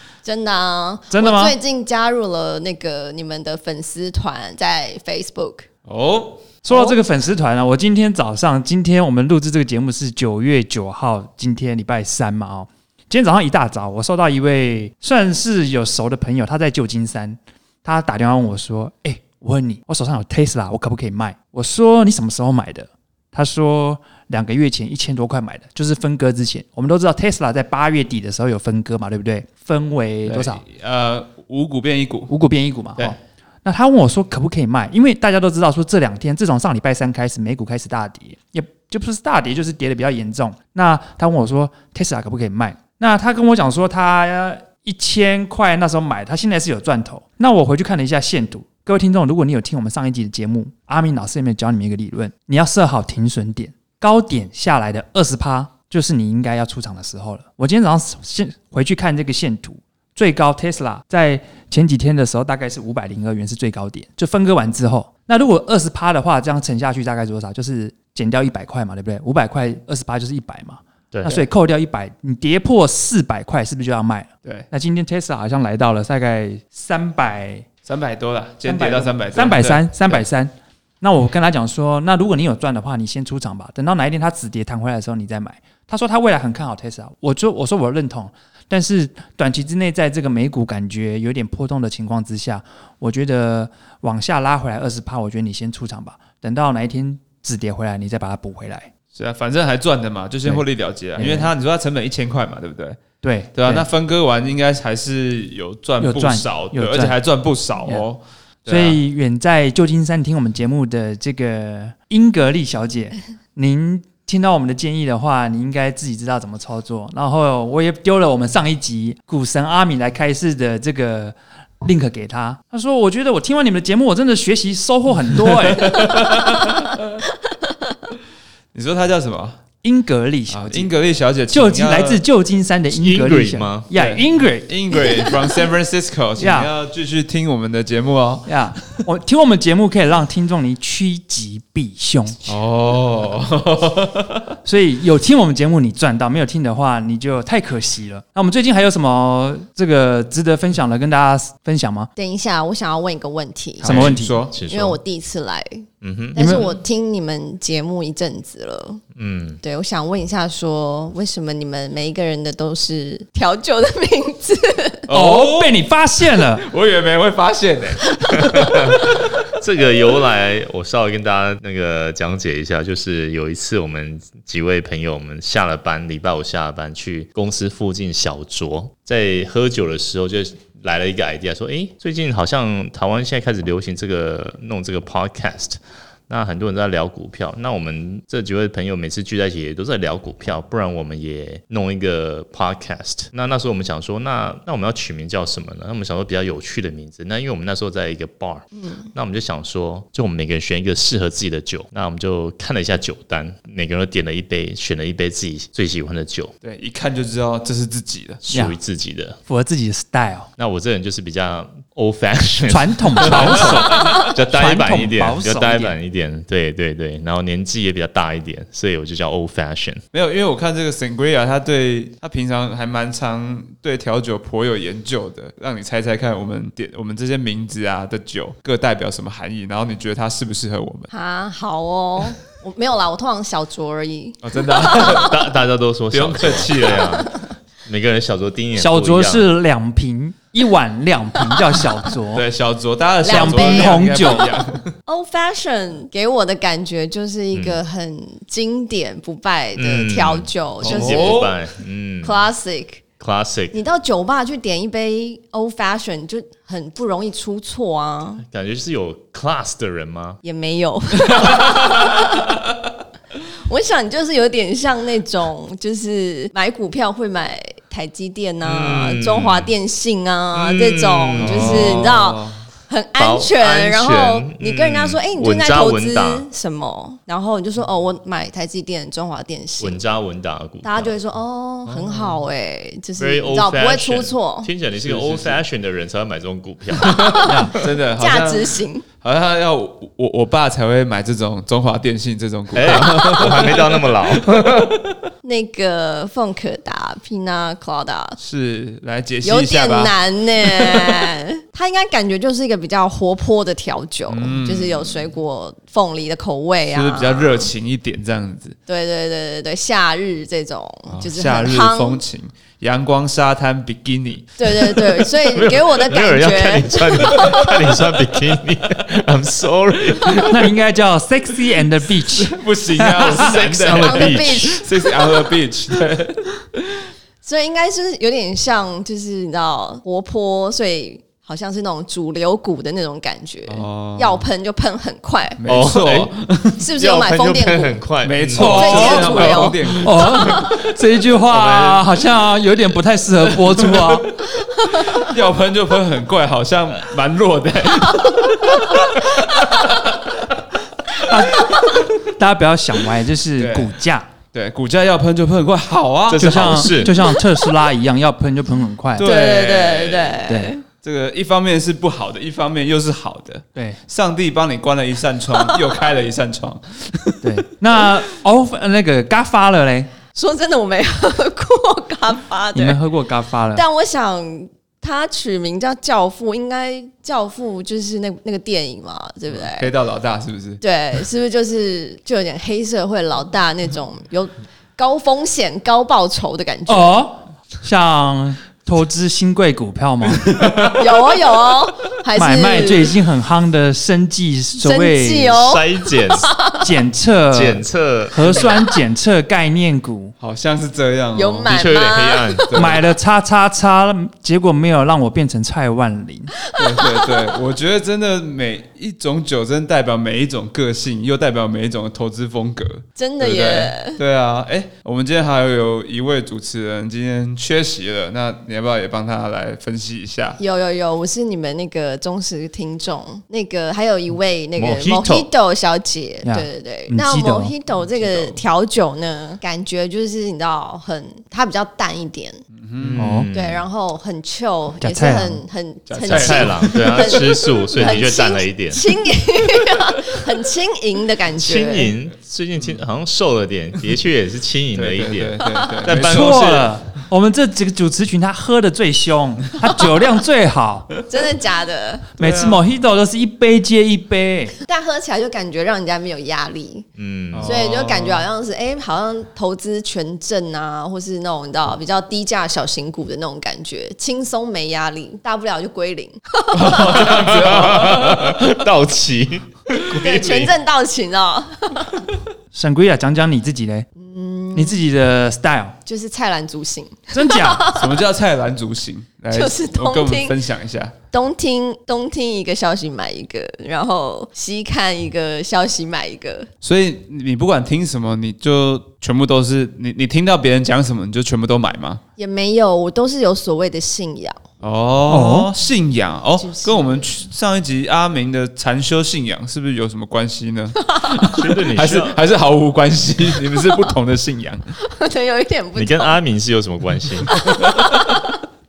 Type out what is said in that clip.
真的啊，真的吗我最近加入了那个你们的粉丝团，在 Facebook。哦，说到这个粉丝团啊，我今天早上，今天我们录制这个节目是九月九号，今天礼拜三嘛，哦，今天早上一大早，我收到一位算是有熟的朋友，他在旧金山，他打电话问我说：“哎、我问你，我手上有 Tesla，我可不可以卖？”我说：“你什么时候买的？”他说：“两个月前一千多块买的，就是分割之前。我们都知道 Tesla 在八月底的时候有分割嘛，对不对？分为多少？？呃，五股变一股。五股变一股嘛。对哦，那他问我说可不可以卖？因为大家都知道说这两天，自从上礼拜三开始，美股开始大跌，也就不是大跌，就是跌的比较严重。那他问我说 Tesla 可不可以卖？那他跟我讲说他一千块那时候买，他现在是有赚头。那我回去看了一下线图。各位听众，如果你有听我们上一集的节目，阿明老师有没有教你们一个理论？你要设好停损点，高点下来的二十趴就是你应该要出场的时候了。我今天早上现回去看这个线图，最高 Tesla 在前几天的时候大概是五百零二元是最高点，就分割完之后，那如果二十趴的话，这样乘下去大概是多少？就是减掉一百块嘛，对不对？五百块二十趴就是一百嘛，对那，所以扣掉一百，你跌破四百块是不是就要卖了？对，那今天 Tesla 好像来到了大概三百三百多了，今天跌到三百，三百三、三百对三。那我跟他讲说，那如果你有赚的话，你先出场吧，等到哪一天它止跌弹回来的时候，你再买。他说他未来很看好 Tesla，我就我说我认同，但是短期之内在这个美股感觉有点波动的情况之下，我觉得往下拉回来二十趴，我觉得你先出场吧，等到哪一天止跌回来，你再把它补回来。是啊，反正还赚的嘛，就先获利了结啊。对因为他你说他成本一千块嘛，对不对？对对啊，那分割完应该还是有赚有不赚少，有对，而且赚还赚不少哦。所对啊以远在旧金山听我们节目的这个英格丽小姐，您听到我们的建议的话，你应该自己知道怎么操作。然后我也丢了我们上一集股神阿米来开示的这个 link 给他，他说：“我觉得我听完你们的节目，我真的学习收获很多、欸。”哎，你说他叫什么啊？英格丽小姐，英格丽小姐，旧请金要来自旧金山的英格丽小 Ingrid 吗呀对，Ingrid。 Ingrid from San Francisco，请 Yeah 要继续听我们的节目哦。呀我听我们节目可以让听众你趋吉避凶，哦，所以有听我们节目你赚到，没有听的话你就太可惜了。那我们最近还有什么这个值得分享的跟大家分享吗？等一下，我想要问一个问题，什么问题请说请因为我说，第一次来，嗯哼，但是你们我听你们节目一阵子了。嗯，对，我想问一下说为什么你们每一个人的都是调酒的名字？ 哦，哦，被你发现了。我以为没人会发现呢。这个由来我稍微跟大家那个讲解一下，就是有一次我们几位朋友，我们下了班，礼拜五下了班去公司附近小酌，在喝酒的时候就。来了一个 idea，说，诶，最近好像台湾现在开始流行这个弄这个 podcast，那很多人都在聊股票，那我们这几位朋友每次聚在一起也都在聊股票，不然我们也弄一个 podcast。那那时候我们想说，那那我们要取名叫什么呢？那我们想说比较有趣的名字。那因为我们那时候在一个 bar，那我们就想说，就我们每个人选一个适合自己的酒。那我们就看了一下酒单，每个人都点了一杯，选了一杯自己最喜欢的酒，对，一看就知道这是自己的。属于自己的。符合自己的 style，那我这人就是比较 old fashion，传统保守。 比较呆板传一统点，保比守一点较呆板一点。对对对，然后年纪也比较大一点，所以我就叫 old fashion。没有，因为我看这个 Sangria，他对他平常还蛮常对调酒颇有研究的，让你猜猜看，我们点我们这些名字啊的酒各代表什么含义，然后你觉得它适不适合我们？啊，好哦，我没有啦，我通常小酌而已。哦，真的啊、大大家都说不用小客气了呀。 每个人小酌第一眼小不酌一样是两瓶，一碗两瓶叫小酌。 对，小酌，大家的小两酌杯量应红该酒不一样 Old Fashion 给我的感觉就是一个很经典不败的调酒，世就界是哦不败，嗯 classic。 ，classic，你到酒吧去点一杯 Old Fashion 就很不容易出错啊，感觉是有 class 的人吗？也没有。 我想就是有点像那种，就是买股票会买台积电啊、嗯中华电信啊、嗯这种，就是你知道。哦很安全，保安全然后你跟人家说：“嗯哎、你最近在投稳资扎稳什么？”然后你就说：“哦，我买台积电、中华电稳信。扎稳打的股”票，大家就会说：“哦，很好哎、就是 very 你知 old 道 fashion，不会出错，听起来你是个是是 old 是 fashion 的人才会买这种股 票，真的好像价值型。好像要我我我爸才会买这种中华电信这种股。哎，我还没到那么老，”那个凤可达 Pina Colada 是来解析有一下点吧。难呢、 它应该感觉就是一个比较活泼的调酒，嗯就是有水果、凤梨的口味啊，就是比较热情一点这样子，对对对对对，夏日这种、哦就是夏很日夯风情，阳光沙滩比基尼，对对对，所以给我的 没有感人要看你觉，穿，看你穿比基 尼，I'm sorry，那你应该叫 Sexy and the Beach。不行 啊，我是 Sex 男 on 的 the on the beach ，Six Hour Beach，对， 所以应该是有点像，就是你知道活泼，所以好像是那种主流股的那种感觉，哦要喷就喷很快，没哦错，哎是不是有买要喷就喷风电很股？快，嗯没哦错，这也是这样主会流有点 哦，这一句话好像有点不太适合播出 啊。要喷就喷很快，好像蛮弱 的，大家不要想歪，就是对股价，对，股价要喷就喷很快，好啊这，是就好像事就像特斯拉一样，要喷就喷很快。对对对对对对，对这个一方面是不好的，一方面又是好的，对上帝帮你关了一扇 窗，又开了一扇窗，对， 那 off 那个嘎发了嘞，说真的，我没喝过嘎巴你们的，喝过嘎发了？但我想。他取名叫《教父》，应该《教父》就是那那个电影嘛，对不对？黑道老大是不是？对，是不是就是就有点黑社会老大那种有高风险高报酬的感觉？哦，像投资新贵股票吗？有哦有哦， 还是买卖最近很夯的生技，所生谓气哦，筛检检测、 检测，核酸检测概念股，好像是这样、哦，有买的确有点黑吗？暗，买了叉叉叉，结果没有让我变成蔡万林。对对对， 我觉得真的每一种酒真代表每一种个性，又代表每一种投资风格，真的对不耶！对？对啊，哎，我们今天还有一位主持人今天缺席了，那你要不要也帮他来分析一下？有有有，我是你们那个忠实听众，那个还有一位那个 Mojito Mojito 小姐 Yeah，对对对。嗯那记得哦 Mojito 这个调酒呢，感觉就是你知道很，它比较淡一点，哦，对，嗯然后很 chill，假也是菜啊很很假很菜轻太郎，对啊，很吃素，所以的很确轻淡了一点。轻盈、 啊，很轻盈的感觉。轻盈，最近轻好像瘦了点，的确也是轻盈了一对点。对对对，在没办公错室错了，我们这几个主持群他喝的最凶，他酒量最好，真的假的？每次 Mojito 都是一杯接一杯。但喝起来就感觉让人家没有压力，嗯，哦 所以就感觉好像是哎、诶好像投资权证啊，或是那种你知道比较低价小型股的那种感觉，轻松没压力，大不了就归零， 到齐，对，权证到期你知道，沈圭啊，讲讲你自己嘞，你自己的 style，就是菜篮族型，真 假？哦什么叫菜篮族型？来，就是我跟我通们听分享一下。东听东听一个消息买一个，然后西看一个消息买一个，所以你不管听什么，你就全部都是你，你听到别人讲什么，你就全部都买吗？也没有，我都是有所谓的信仰。 哦，信仰哦就是，跟我们去上一集阿明的禅修信仰是不是有什么关系呢？觉得你还需是要还是毫无关系？ 你们是不同的信仰。可能有一点不你跟阿明是有什么关系？